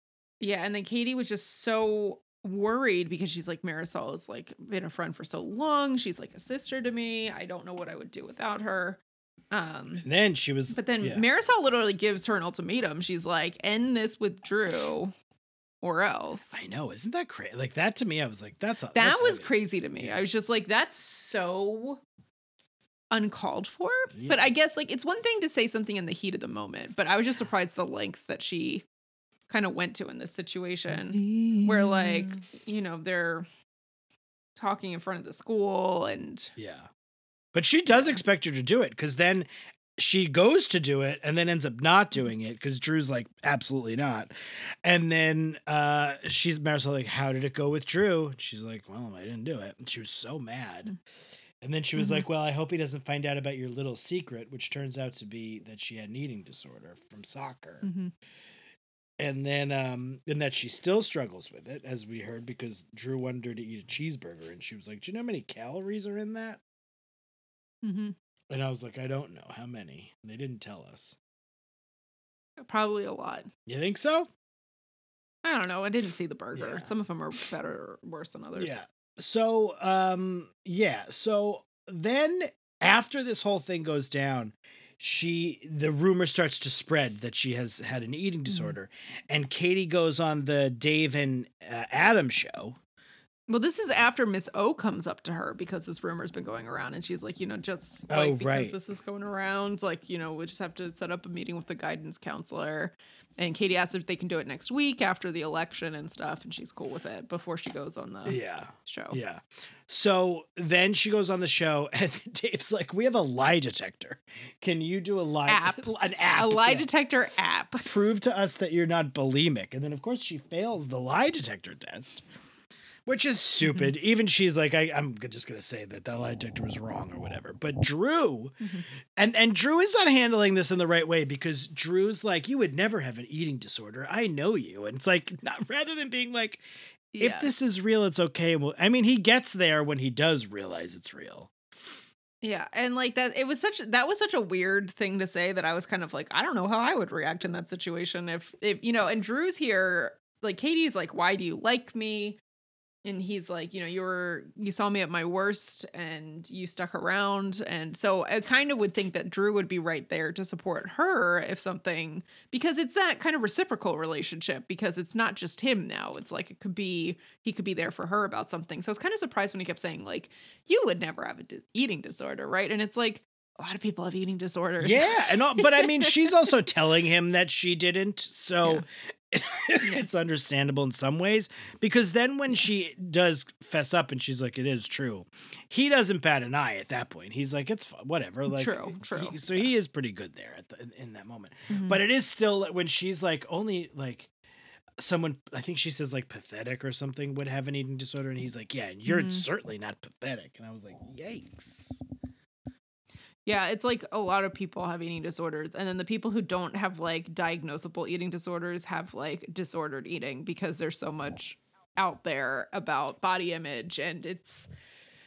Yeah, and then Katie was just so worried because she's like Marisol has like been a friend for so long. She's like a sister to me. I don't know what I would do without her. Um And then she was, but then yeah. Marisol literally gives her an ultimatum. She's like, "End this with Drew or else." I know, isn't that crazy? Like that to me, I was like, that's a, That that's was heavy. crazy to me. Yeah. I was just like, that's so uncalled for. But I guess like it's one thing to say something in the heat of the moment, but I was just surprised the lengths that she kind of went to in this situation where like, you know, they're talking in front of the school and Yeah. But she does expect her to do it because then she goes to do it and then ends up not doing it because Drew's like, absolutely not. And then uh she's Marisol like, How did it go with Drew? And she's like, Well, I didn't do it. And she was so mad. And then she was Mhm. like, Well, I hope he doesn't find out about your little secret, which turns out to be that she had an eating disorder from soccer. Mhm. And then um and that she still struggles with it, as we heard, because Drew wanted her to eat a cheeseburger and she was like, Do you know how many calories are in that? mm-hmm. And I was like, I don't know how many. And they didn't tell us. probably a lot. You think so? I don't know. I didn't see the burger. Yeah. Some of them are better or worse than others. Yeah. So, um, yeah. So then after this whole thing goes down, she the rumor starts to spread that she has had an eating disorder, and Katie goes on the Dave and uh, Adam show. Well, this is after Miss O comes up to her because this rumor's been going around, and she's like, you know, just Oh, like because right. this is going around, like you know, we just have to set up a meeting with the guidance counselor. And Katie asks if they can do it next week after the election and stuff, and she's cool with it before she goes on the Yeah. show. Yeah. So then she goes on the show, and Dave's like, "We have a lie detector. Can you do a lie App. An app. A lie yeah. detector app. prove to us that you're not bulimic. And then, of course, she fails the lie detector test, which is mm-hmm. stupid. Even she's like, I, I'm just going to say that that lie detector was wrong or whatever. But Drew, mm-hmm. and, and Drew is not handling this in the right way because Drew's like, you would never have an eating disorder. I know you. And it's like, not, rather than being like, if Yeah. this is real, it's okay. Well, I mean, he gets there when he does realize it's real. Yeah, and like that, it was such that was such a weird thing to say that I was kind of like, I don't know how I would react in that situation if if you know. And Drew's here, like Katie's like, why do you like me? And he's like, you know, you were you saw me at my worst and you stuck around, and so I kind of would think that Drew would be right there to support her if something because it's that kind of reciprocal relationship because it's not just him now. It's like it could be he could be there for her about something. So I was kind of surprised when he kept saying like, you would never have an di- eating disorder, right? And it's like a lot of people have eating disorders. Yeah, and all, but I mean, she's also telling him that she didn't. So, it's understandable in some ways because then when she does fess up and she's like, "It is true," he doesn't bat an eye at that point. He's like, "It's whatever." Like, True, true. he- so he is pretty good there at the, in, in that moment. Mhm. But it is still when she's like, only like someone. I think she says like pathetic or something would have an eating disorder, and he's like, "Yeah, and you're Mhm. certainly not pathetic." And I was like, "Yikes." Yeah, it's like a lot of people have eating disorders, and then the people who don't have like diagnosable eating disorders have like disordered eating because there's so much out there about body image, and it's